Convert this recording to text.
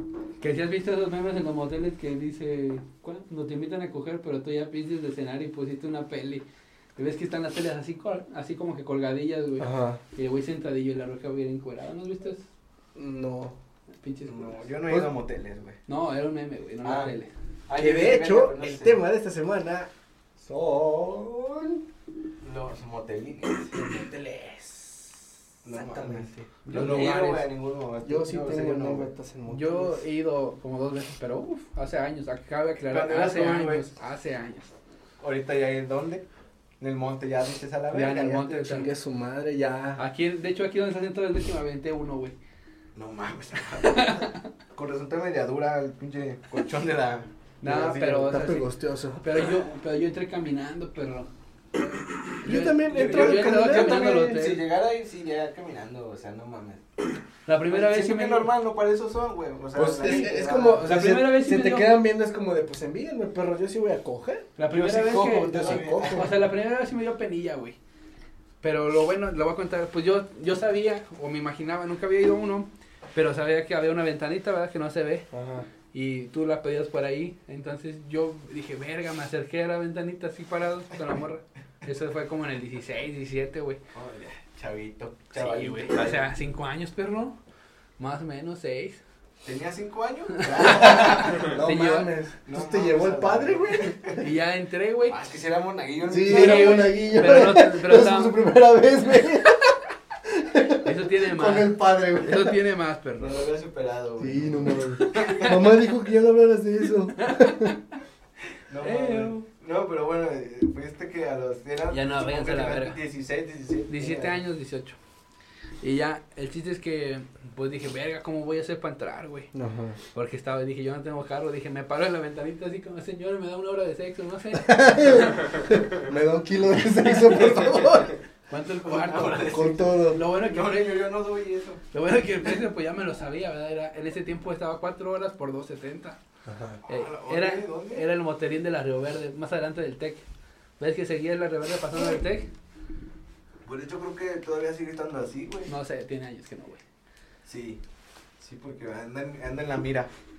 Que si has visto esos memes en los moteles que dice, "¿Cuál? no te invitan a coger, pero tú ya pides de cenar y pusiste una peli. Y ves que están las pelis así, col- así como que colgadillas, güey. Ajá. Y el güey sentadillo y la roca bien encuerada. ¿No has visto esos No. pinches No, culeros? yo no he ido a moteles, güey. No, era un meme, güey, no una Ah. tele. Que de hecho, pues, el tema de esta semana son Los motelines. moteles. No Exactamente. mames. Yo Yo no no he iba, ido, güey, güey, a ningún lugar. Yo sí No, o sea, tengo yo no, güey. anécdotas en moteles. Yo he ido como dos veces, pero uff, hace años, acaba aclarar, Cuando eras hace joven, años, güey. hace años. Ahorita ya en dónde? En el monte, ya dices a la Ya verga. en el ya. monte. Yo chingue su madre ya. Aquí, de hecho, aquí donde se hacen todas las veces me aventé uno, güey. No mames. Con resulta media dura el pinche colchón de la. Nada, la silla. pero- o sea, Está sí. pegostioso. Pero yo, pero yo entré caminando, perro. Yo también yo- entré yo- yo al canal, entraba Yo caminando al también, hotel. si llegara ahí, sí, ya caminando, o sea, no mames. Pues, La primera vez sí Siento me que normal, no para eso son, güey. O sea, Pues la es, gente es va- como, La o sea, se- primera vez sí se me te dio- quedan viendo, es como de, pues envíenme, perro, yo sí voy a coger. La primera sí vez cojo, que, Yo sí también. cojo. O sea, la primera vez sí me dio penilla, güey. Pero lo bueno, lo voy a contar, pues yo, yo sabía, o me imaginaba, nunca había ido a uno, pero sabía que había una ventanita, ¿verdad? Que no se ve. Ajá. Y tú la pedías por ahí. Entonces yo dije, verga, me acerqué a la ventanita así parado con la morra. Eso fue como en el 16, 17, güey. Oye, Chavito, Sí, chavalito. güey. O sea, 5 años, perro. Más o menos 6. ¿Tenía cinco años? Ah, No Te lleva- mames. No Entonces te llevó mames, el padre, güey. Y ya entré, güey. Ah, es que si era monaguillo. el Sí, mismo. güey, era un aguillo. pero no te- pero Pero es estaba- su primera vez, güey. Eso tiene Con más. el padre, güey. Eso tiene más, No perro. lo había superado, güey. Sí, no mames. Mamá dijo que ya no hablaras de eso. No, Eh, mames. no, pero bueno, eh, fuiste que a los. Era, Ya no, supongo váyanse que a la tenías verga. 16, 17. 17 eh, años, 18. Y ya, el chiste es que, pues dije, verga, ¿cómo voy a hacer para entrar, güey? Ajá. Porque estaba, dije, yo no tengo carro. Dije, me paro en la ventanita así como, señor, me da una hora de sexo, no sé. Me da un kilo de sexo, por favor. ¿Cuánto el Una cuarto? hora de Con todo. Lo bueno que, No, yo, yo no doy eso. lo bueno que el precio, pues ya me lo sabía, ¿verdad? Era, en ese tiempo estaba 4 horas por 2.70. Ajá. Eh, Ah, la- era, ¿dónde? ¿Dónde? era el motelín de la Río Verde, más adelante del TEC. ¿Ves que seguía la Río Verde pasando del TEC? Por hecho, creo que todavía sigue estando así, güey. No sé, tiene años que no, güey. Sí. Sí, porque anda en, anda en la mira.